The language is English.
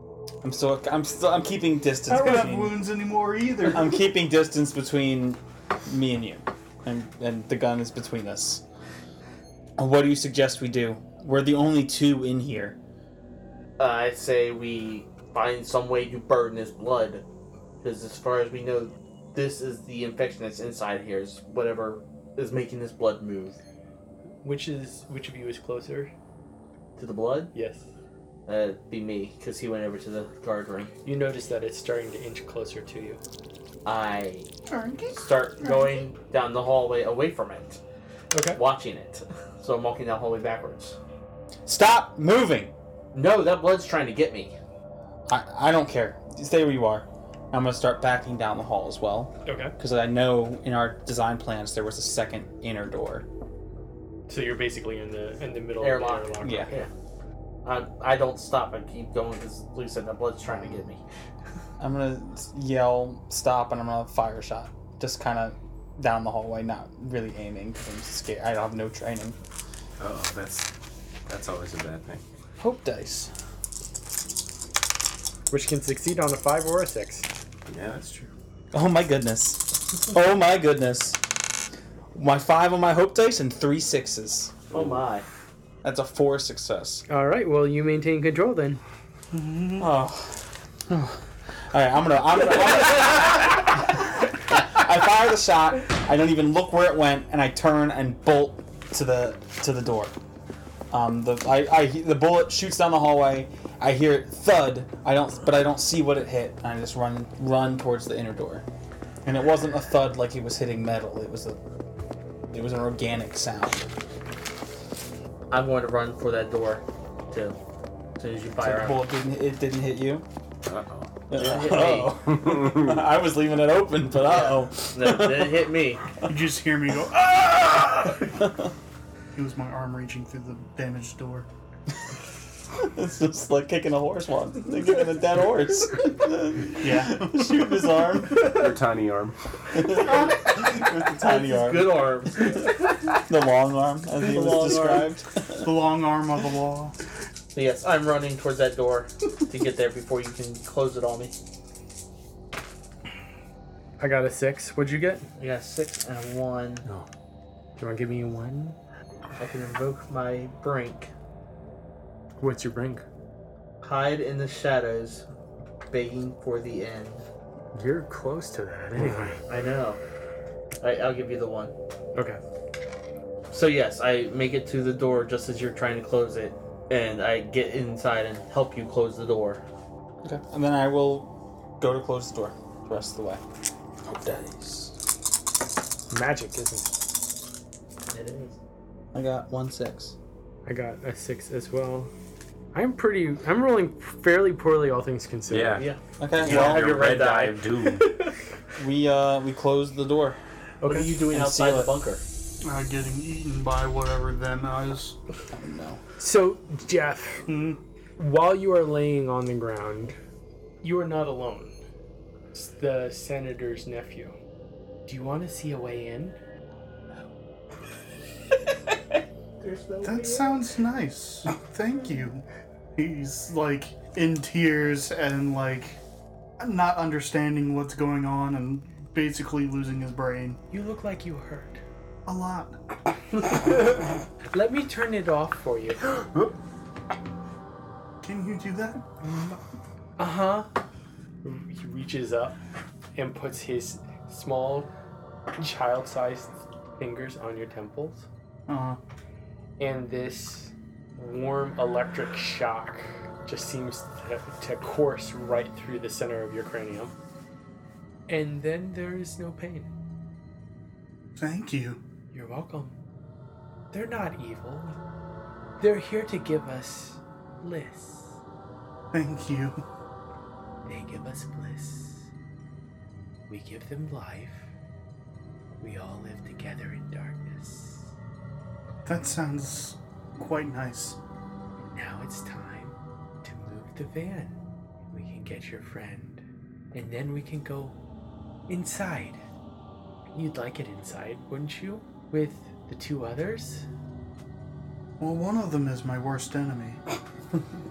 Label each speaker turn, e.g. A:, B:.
A: I'm still. I'm still. I'm keeping distance.
B: I don't have
A: between-
B: wounds anymore either.
A: I'm keeping distance between me and you, and and the gun is between us. And What do you suggest we do? We're the only two in here.
C: Uh, I say we find some way to burn this blood, because as far as we know, this is the infection that's inside here. Is whatever is making this blood move
D: Which is which of you is closer?
C: to the blood.
D: Yes.
C: Uh, be me, because he went over to the guard room.
D: You notice that it's starting to inch closer to you.
C: I start going down the hallway away from it,
D: Okay.
C: watching it. So I'm walking down the hallway backwards.
A: Stop moving.
C: No, that blood's trying to get me.
A: I I don't care. Stay where you are. I'm gonna start backing down the hall as well
D: Okay.
A: because I know in our design plans there was a second inner door.
D: So you're basically in the in the middle
C: Airlock.
D: of the airlock.
A: Yeah.
C: I, I don't stop. I keep going because Luke said that blood's trying to get me.
A: I'm gonna yell stop and I'm gonna fire a shot. Just kind of down the hallway, not really aiming because I'm scared. I have no training.
E: Oh, that's that's always a bad thing.
A: Hope dice.
D: Which can succeed on a five or a six.
E: Yeah, that's true.
A: Oh my goodness. Oh my goodness. My five on my hope dice and three sixes.
C: Oh my.
A: That's a four success.
D: All right. Well, you maintain control then.
A: Oh. All right, I'm gonna. I'm gonna, I'm gonna I fire the shot. I don't even look where it went, and I turn and bolt to the to the door. Um, the I, I the bullet shoots down the hallway. I hear it thud. I don't, but I don't see what it hit. And I just run run towards the inner door, and it wasn't a thud like it was hitting metal. It was a it was an organic sound.
C: I'm going to run for that door, too. As soon as you
A: So
C: fire
A: the
C: up.
A: bullet didn't it didn't hit you.
E: Uh-oh.
C: didn't hit
A: Uh-oh. I was leaving it open, but uh
C: No, it didn't hit me.
B: You just hear me go, ah! it was my arm reaching through the damaged door.
A: It's just like kicking a horse once. Like kicking a dead horse.
B: Yeah.
A: Shoot his arm with
E: Your tiny arm.
A: the tiny arm.
C: Good arms.
A: The long arm, as he was
C: long
A: described.
B: The long arm of the law.
C: So yes, I'm running towards that door to get there before you can close it on me.
D: I got a six. What'd you get?
C: I got a six and a one.
D: Do you want to give me a one?
C: I can invoke my brink.
D: What's your brink?
C: Hide in the shadows, begging for the end.
D: You're close to that anyway.
C: I know. I, I'll give you the one.
D: Okay.
C: So yes, I make it to the door just as you're trying to close it, and I get inside and help you close the door.
A: Okay. And then I will go to close the door the rest of the way. Oh, dice.
D: Magic, isn't it?
C: It is.
A: I got one six.
D: I got a six as well. I'm pretty. I'm rolling fairly poorly, all things considered.
E: Yeah.
C: Yeah.
A: Okay.
C: You don't
A: Well,
C: have your red dye.
E: of doom.
A: we uh we closed the door.
C: What are you doing
A: And
C: outside
A: seal
C: the
A: it.
C: bunker?
B: Uh, getting eaten by whatever them is.
A: No.
D: So, Jeff,
B: Hmm.
D: while you are laying on the ground, you are not alone. It's the senator's nephew. Do you want to see a way in?
B: That sounds nice. Thank you. He's like in tears and like not understanding what's going on and basically losing his brain
D: You look like you hurt.
B: a lot.
D: Let me turn it off for you.
B: Can you do that?
D: Uh huh. He reaches up and puts his small, child sized fingers on your temples,
B: Uh,
D: and this warm electric shock just seems to, to course right through the center of your cranium. And then there is no pain.
B: thank you.
D: You're welcome. They're not evil, they're here to give us bliss.
B: Thank you.
D: They give us bliss. We give them life. We all live together in darkness.
B: That sounds quite nice.
D: Now it's time to move the van. We can get your friend. And then we can go inside. You'd like it inside, wouldn't you? With the two others?
B: Well, one of them is my worst enemy.